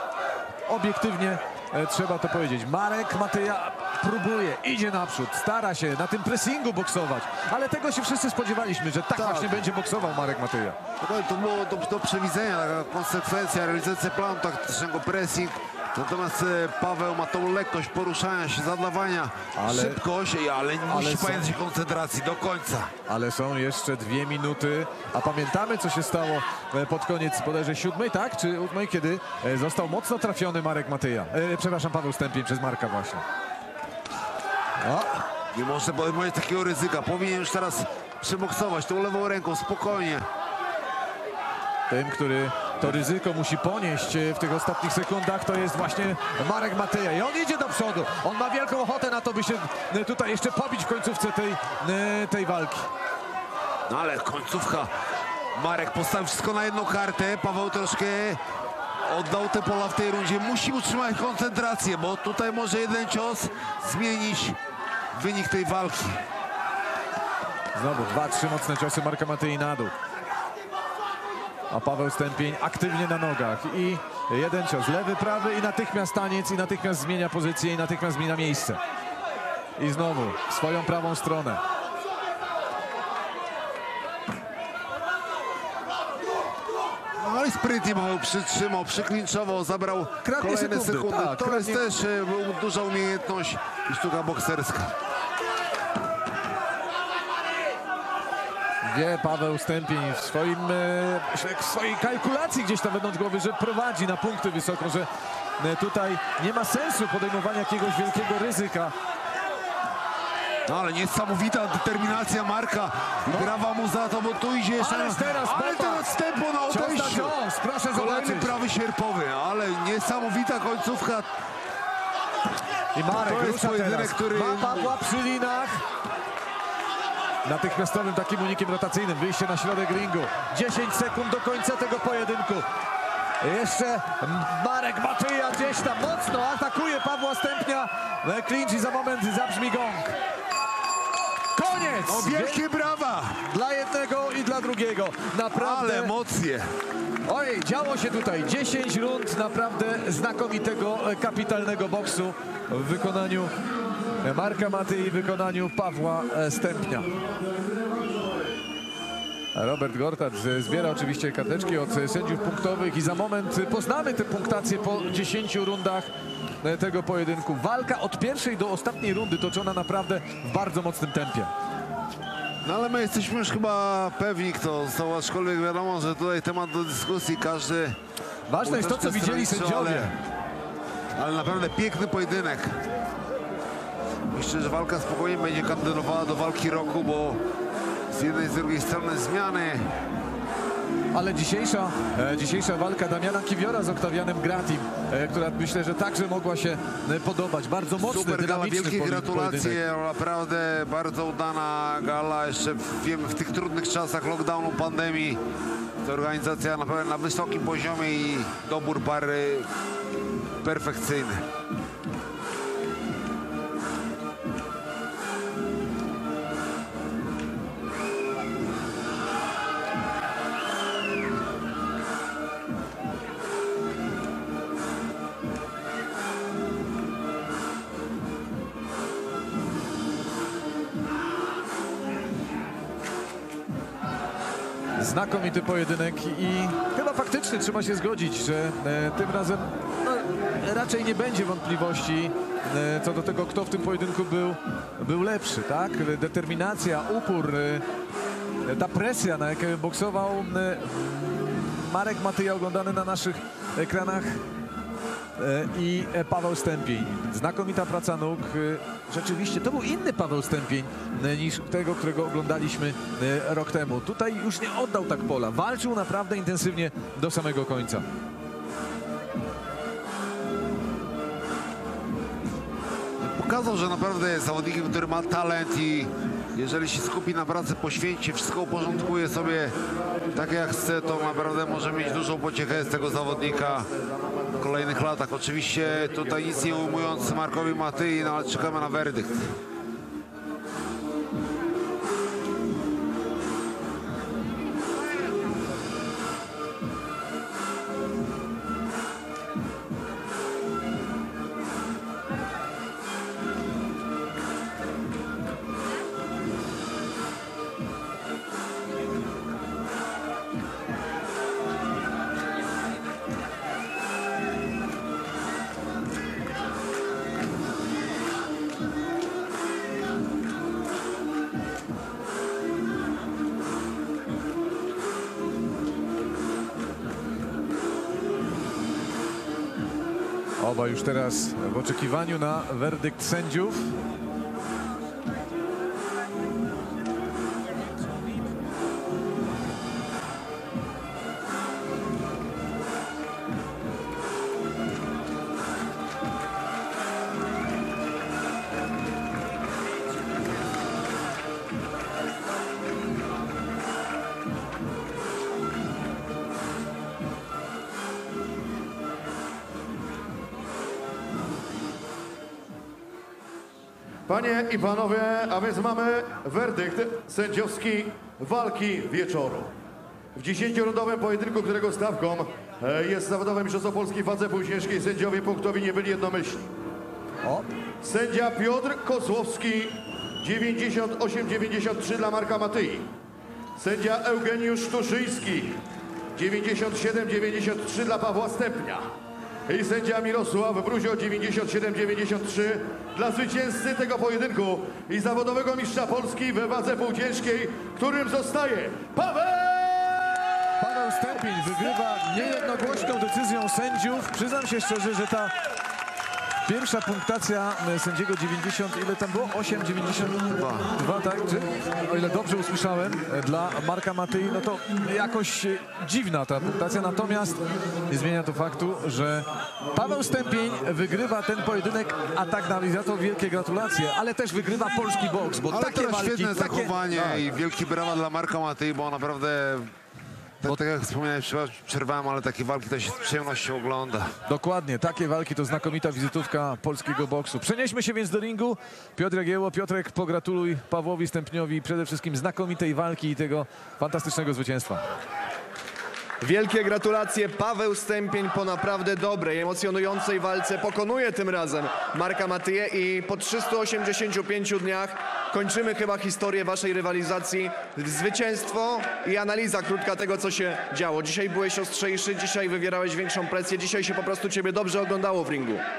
obiektywnie trzeba to powiedzieć. Marek Matyja próbuje, idzie naprzód, stara się na tym pressingu boksować, ale tego się wszyscy spodziewaliśmy, że tak, Tak. właśnie będzie boksował Marek Matyja. Dokładnie, to było do, do przewidzenia, konsekwencja, realizacja planu taktycznego, pressing. Natomiast e, Paweł ma tą lekkość poruszania się, zadawania, Ale- szybkość, ale, musi są- pamiętać koncentracji do końca. Ale są jeszcze dwie minuty, a pamiętamy co się stało e, pod koniec bodajże siódmej, tak? Czy ósmej, kiedy e, został mocno trafiony Marek Matyja. E, przepraszam, Paweł Stępień przez Marka właśnie. O, Nie może podejmować takiego ryzyka. Powinien już teraz przeboksować tą lewą ręką, spokojnie. tym, który to ryzyko musi ponieść e, w tych ostatnich sekundach, to jest właśnie Marek Matyja. I on idzie do przodu. On ma wielką ochotę na to, by się e, tutaj jeszcze pobić w końcówce tej, e, tej walki. No ale końcówka. Marek postawił wszystko na jedną kartę. Paweł troszkę oddał te pola w tej rundzie. Musi utrzymać koncentrację, bo tutaj może jeden cios zmienić wynik tej walki. Znowu dwa, trzy mocne ciosy Marka Matyi na dół. A Paweł Stępień aktywnie na nogach i jeden cios, lewy, prawy i natychmiast taniec i natychmiast zmienia pozycję i natychmiast zmienia miejsce. I znowu swoją prawą stronę. No i sprytnie Paweł przytrzymał, przyklinczował, zabrał Kradnie kolejne sekundy, sekundy. tak, to jest też e, duża umiejętność i sztuka bokserska. Wie Paweł Stępień w swoim, e, w swojej kalkulacji gdzieś tam wewnątrz głowy, że prowadzi na punkty wysoko, że e, tutaj nie ma sensu podejmowania jakiegoś wielkiego ryzyka. No ale niesamowita determinacja Marka. I brawa mu za to, bo tu idzie jeszcze... Ależ teraz ale teraz tempo na odejściu. cios, proszę Kolejny zobaczyć. prawy sierpowy, ale niesamowita końcówka. I Marek To jest pojedynek, teraz. który- Ma Pawła przy linach. Natychmiastowym takim unikiem rotacyjnym. Wyjście na środek ringu. 10 sekund do końca tego pojedynku. Jeszcze Marek Matyja gdzieś tam mocno atakuje Pawła Stępnia. Clinch i za moment zabrzmi gong. Koniec! O, wielkie brawa! Dla jednego i dla drugiego. Naprawdę. Ale emocje. Oj, działo się tutaj 10 rund naprawdę znakomitego, e, kapitalnego boksu w wykonaniu Marka Maty i w wykonaniu Pawła e, Stępnia. Robert Gortat zbiera oczywiście karteczki od e, sędziów punktowych i za moment poznamy te punktacje po 10 rundach tego pojedynku. Walka od pierwszej do ostatniej rundy toczona naprawdę w bardzo mocnym tempie. No ale my jesteśmy już chyba pewni, kto został, aczkolwiek wiadomo, że tutaj temat do dyskusji każdy... Ważne jest to, co widzieli sędziowie. Ale, ale naprawdę piękny pojedynek. Myślę, że walka spokojnie będzie kandydowała do walki roku, bo z jednej i z drugiej strony zmiany. Ale dzisiejsza, e, dzisiejsza walka Damiana Kiwiora z Oktawianem Gratim, e, która myślę, że także mogła się e, podobać. Bardzo mocny, Super gala, wielkie gratulacje, naprawdę bardzo udana gala, jeszcze wiemy w tych trudnych czasach lockdownu, pandemii. To organizacja naprawdę na wysokim poziomie i dobór pary perfekcyjny. Znakomity pojedynek i chyba faktycznie trzeba się zgodzić, że e, tym razem no, raczej nie będzie wątpliwości e, co do tego, kto w tym pojedynku był, był lepszy, tak? Determinacja, upór, e, ta presja, na jaką boksował Marek Matyja oglądany na naszych ekranach i e, Paweł Stępień. Znakomita praca nóg. E, Rzeczywiście to był inny Paweł Stępień e, niż tego, którego oglądaliśmy e, rok temu. Tutaj już nie oddał tak pola. Walczył naprawdę intensywnie do samego końca. Pokazał, że naprawdę jest zawodnikiem, który ma talent i jeżeli się skupi na pracy, poświęci, wszystko uporządkuje sobie tak jak chce, to naprawdę może mieć dużą pociechę z tego zawodnika kolejnych latach. Oczywiście tutaj nic nie ujmując Markowi Matyi, no ale czekamy na werdykt. Oba już teraz w oczekiwaniu na werdykt sędziów. Panie i panowie, a więc mamy werdykt sędziowski walki wieczoru. W 10-rundowym pojedynku, którego stawką e, jest zawodowe mistrzostwo Polski w wadze półciężkiej, sędziowie punktowi nie byli jednomyślni. O, Sędzia Piotr Kozłowski 98-93 dla Marka Matyi. Sędzia Eugeniusz Tuszyński 97-93 dla Pawła Stępnia. I sędzia Mirosław Bruzio 97-93 dla zwycięzcy tego pojedynku i zawodowego mistrza Polski we wadze półciężkiej, którym zostaje Paweł! Paweł Stępień wygrywa niejednogłośną decyzją sędziów. Przyznam się szczerze, że ta pierwsza punktacja e, sędziego 90, ile tam było? 8,92, tak? Czy, o ile dobrze usłyszałem, e, dla Marka Matyi, no to jakoś e, dziwna ta punktacja, natomiast nie zmienia to faktu, że Paweł Stępień wygrywa ten pojedynek, a tak na za to wielkie gratulacje, ale też wygrywa polski boks, bo Ale takie teraz walki, świetne takie... zachowanie Tak. i wielki brawa dla Marka Matyi, bo naprawdę, tak, tak jak wspomniałem, przerwałem, ale takie walki to się z przyjemnością ogląda. Dokładnie, takie walki to znakomita wizytówka polskiego boksu. Przenieśmy się więc do ringu. Piotr Jagiełło, Piotrek, pogratuluj Pawłowi Stępniowi przede wszystkim znakomitej walki i tego fantastycznego zwycięstwa. Wielkie gratulacje. Paweł Stępień po naprawdę dobrej, emocjonującej walce pokonuje tym razem Marka Matyję i po 385 dniach kończymy chyba historię waszej rywalizacji. Zwycięstwo i analiza krótka tego, co się działo. Dzisiaj byłeś ostrzejszy, dzisiaj wywierałeś większą presję, dzisiaj się po prostu ciebie dobrze oglądało w ringu.